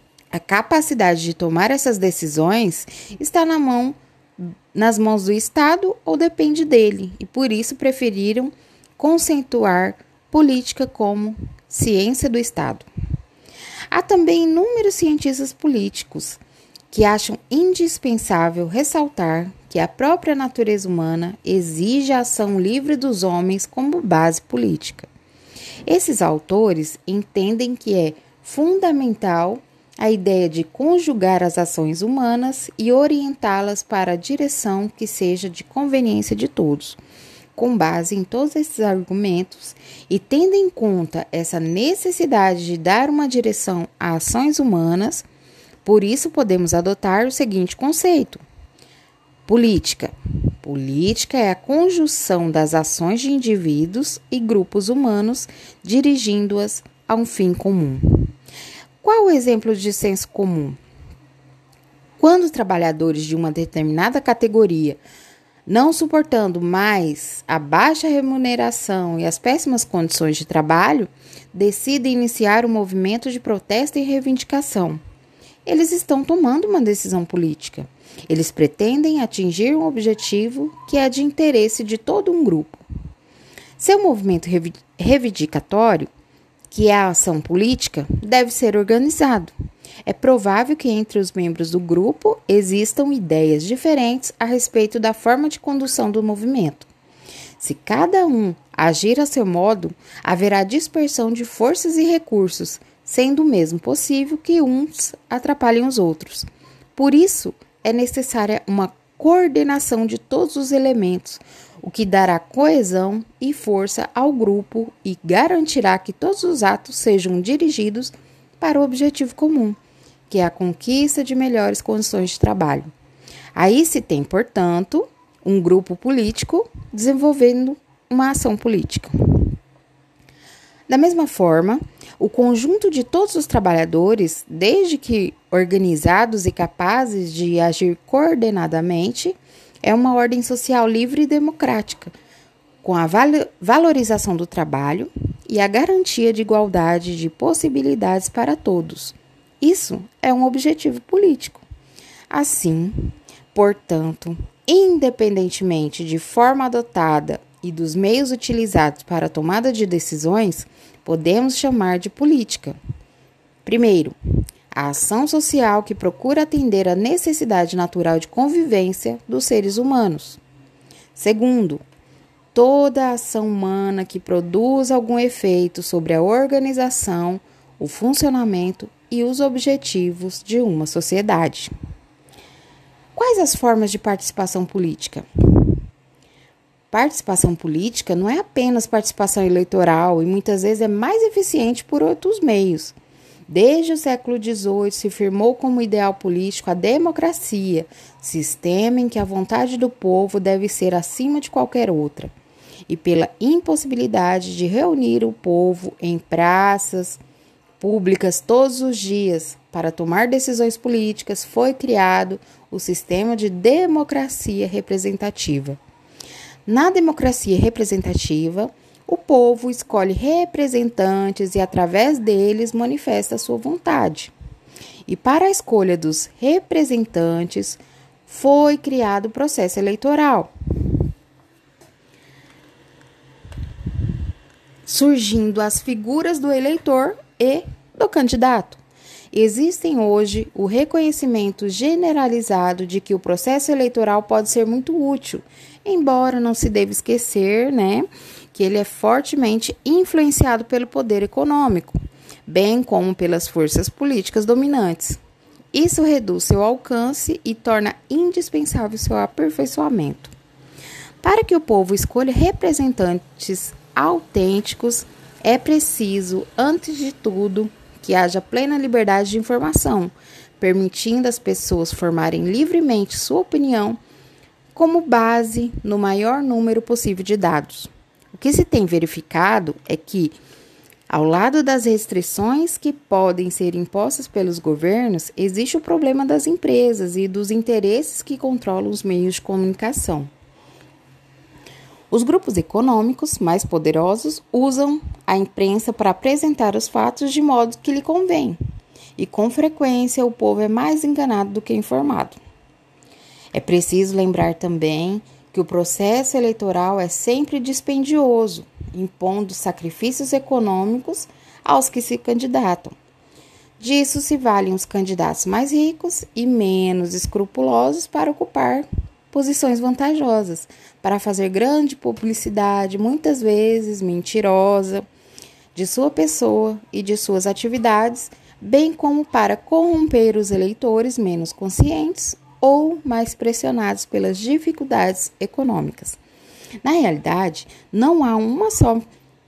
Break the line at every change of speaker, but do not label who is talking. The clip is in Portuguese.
a capacidade de tomar essas decisões está na mão nas mãos do Estado ou depende dele, e por isso preferiram conceituar política como ciência do Estado. Há também inúmeros cientistas políticos que acham indispensável ressaltar que a própria natureza humana exige a ação livre dos homens como base política. Esses autores entendem que é fundamental a ideia de conjugar as ações humanas e orientá-las para a direção que seja de conveniência de todos. Com base em todos esses argumentos e tendo em conta essa necessidade de dar uma direção a ações humanas, por isso podemos adotar o seguinte conceito: política. Política é a conjunção das ações de indivíduos e grupos humanos dirigindo-as a um fim comum. Qual o exemplo de senso comum? Quando trabalhadores de uma determinada categoria, não suportando mais a baixa remuneração e as péssimas condições de trabalho, decidem iniciar um movimento de protesto e reivindicação, eles estão tomando uma decisão política. Eles pretendem atingir um objetivo que é de interesse de todo um grupo. Seu movimento reivindicatório que a ação política, deve ser organizado. É provável que entre os membros do grupo existam ideias diferentes a respeito da forma de condução do movimento. Se cada um agir a seu modo, haverá dispersão de forças e recursos, sendo mesmo possível que uns atrapalhem os outros. Por isso, é necessária uma coordenação de todos os elementos, o que dará coesão e força ao grupo e garantirá que todos os atos sejam dirigidos para o objetivo comum, que é a conquista de melhores condições de trabalho. Aí se tem, portanto, um grupo político desenvolvendo uma ação política. Da mesma forma, o conjunto de todos os trabalhadores, desde que organizados e capazes de agir coordenadamente, é uma ordem social livre e democrática, com a valorização do trabalho e a garantia de igualdade de possibilidades para todos. Isso é um objetivo político. Assim, portanto, independentemente de forma adotada e dos meios utilizados para a tomada de decisões, podemos chamar de política. Primeiro, a ação social que procura atender à necessidade natural de convivência dos seres humanos. Segundo, toda ação humana que produz algum efeito sobre a organização, o funcionamento e os objetivos de uma sociedade. Quais as formas de participação política? Participação política não é apenas participação eleitoral e muitas vezes é mais eficiente por outros meios. Desde o século XVIII se firmou como ideal político a democracia, sistema em que a vontade do povo deve ser acima de qualquer outra, e pela impossibilidade de reunir o povo em praças públicas todos os dias para tomar decisões políticas, foi criado o sistema de democracia representativa. Na democracia representativa, o povo escolhe representantes e, através deles, manifesta sua vontade. E para a escolha dos representantes, foi criado o processo eleitoral, surgindo as figuras do eleitor e do candidato. Existem hoje o reconhecimento generalizado de que o processo eleitoral pode ser muito útil, embora não se deva esquecer, né, que ele é fortemente influenciado pelo poder econômico, bem como pelas forças políticas dominantes. Isso reduz seu alcance e torna indispensável seu aperfeiçoamento. Para que o povo escolha representantes autênticos, é preciso, antes de tudo, que haja plena liberdade de informação, permitindo as pessoas formarem livremente sua opinião como base no maior número possível de dados. O que se tem verificado é que, ao lado das restrições que podem ser impostas pelos governos, existe o problema das empresas e dos interesses que controlam os meios de comunicação. Os grupos econômicos mais poderosos usam a imprensa para apresentar os fatos de modo que lhe convém, e com frequência o povo é mais enganado do que informado. É preciso lembrar também que o processo eleitoral é sempre dispendioso, impondo sacrifícios econômicos aos que se candidatam. Disso se valem os candidatos mais ricos e menos escrupulosos para ocupar posições vantajosas, para fazer grande publicidade, muitas vezes mentirosa, de sua pessoa e de suas atividades, bem como para corromper os eleitores menos conscientes ou mais pressionados pelas dificuldades econômicas. Na realidade, não há uma só